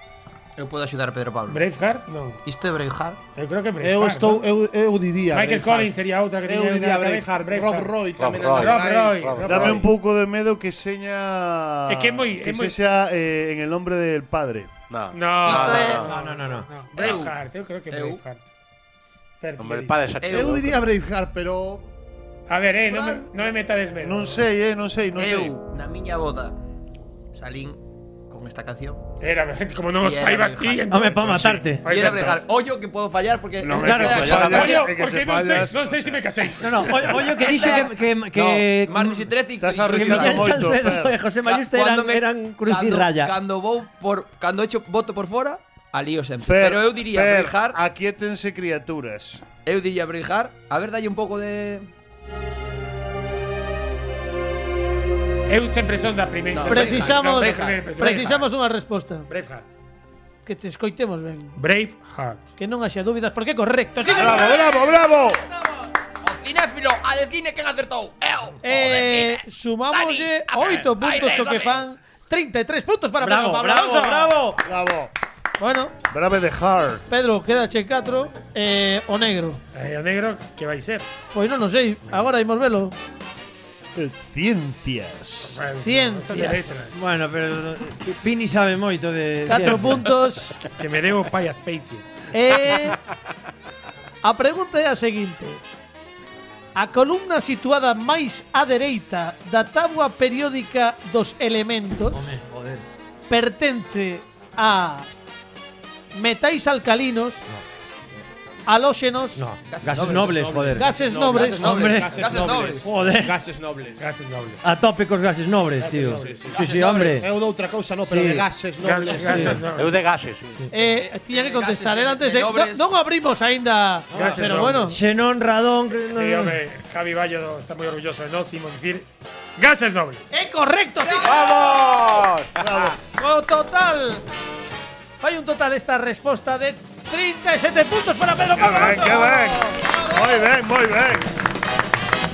Eu podo axudar a Pedro Pablo. Braveheart, non. Isto é Braveheart. Eu creo que Eu Braveheart. estou non? eu, eu diría Michael Braveheart. Collins sería outra que Eu tiña diría na cabeza, Braveheart, Rob Roy tamén. Rob Rob Roy. Rob Rob Dame Roy. un poco de miedo que seña. Es que es muy- que es se muy- sea eh, en el nombre del padre. No. No, Isto é- no, No, no, no, no. no. Eu. Braveheart, eu creo que Eu. Braveheart. Fer, que Hombre, di? el padre xa Eu chegou. diría Braveheart, pero A ver, eh, non me, non me metades medo. No sé, eh, no sé, no sé. Eu, na miña boda, salín con esta canción. Era, como non o Y era saibas ti. Braveheart. Home, pa matarte. Y era Braveheart. Ollo que podo fallar porque... No, Esta claro, pues era a fallar. casa- Fallar. Coño, que se porque non sei, fallas. non sei se me casei. No, no, o- ollo que dixo que que que no, martes e 13 Estás que arriscando Miguel moito, Salcedo Fer. e José Mayuste eran eran cruz e cando, raya. Cando vou por cando echo voto por fora, alío sempre. Fer, Pero eu diría Fer, Braveheart, aquietense criaturas. eu diría Braveheart. A ver, dalle un pouco de Eu sempre son da primeira. No, da primeira- Precisamos, da primeira impresión. precisamos unha resposta. Braveheart. Que te escoitemos ben. Braveheart. Que non haxa dúbidas porque é correcto. Ah, Sí, señor. ¡Bravo, bravo, bravo! O cinéfilo, a de cine que acertou. Eu. Eh, sumámoslle 8 puntos co que fan 33 puntos para Bravo, Pedro Pablo bravo, Alonso. bravo. Bravo. Bueno, Brave de Hard. Pedro, queda che 4 eh, o negro. Eh, o negro, que vai ser? Pois non o sei, agora imos velo. Ciencias. Bueno, Ciencias. son de letras. Bueno, pero eh, Pini sabe moito de 4 de- puntos. Que me debo payas Peitia. E a pregunta é a seguinte. A columna situada máis á dereita da tábua periódica dos elementos Joder. pertence a metais alcalinos, halóxenos, No, Gases gases nobles, nobles, joder. gases nobres, gases nobles. Hombre, gases gases nobles. nobles. Joder. Gases nobles. Gracias, noble. A tope cos gases nobles, tío. nobles, sí. Sí, sí, hombre. Eu de outra cousa, no, pero Sí. de gases nobles. Gracias, Sí. noble. Eu de gases, sí. Eh, tiña que contestar Gases el antes de. nobles. No, non abrimos aínda, Gases pero nobles. bueno. Xenón, Radón, Sí, hombre, Javi Bayo está muy orgulloso de nos y decir gases nobles. É correcto, sí. ¡Vamos! O Oh, total. Hay un total esta respuesta de 37 puntos para Pedro Pablo. ben, que ben. Muy bien, muy bien.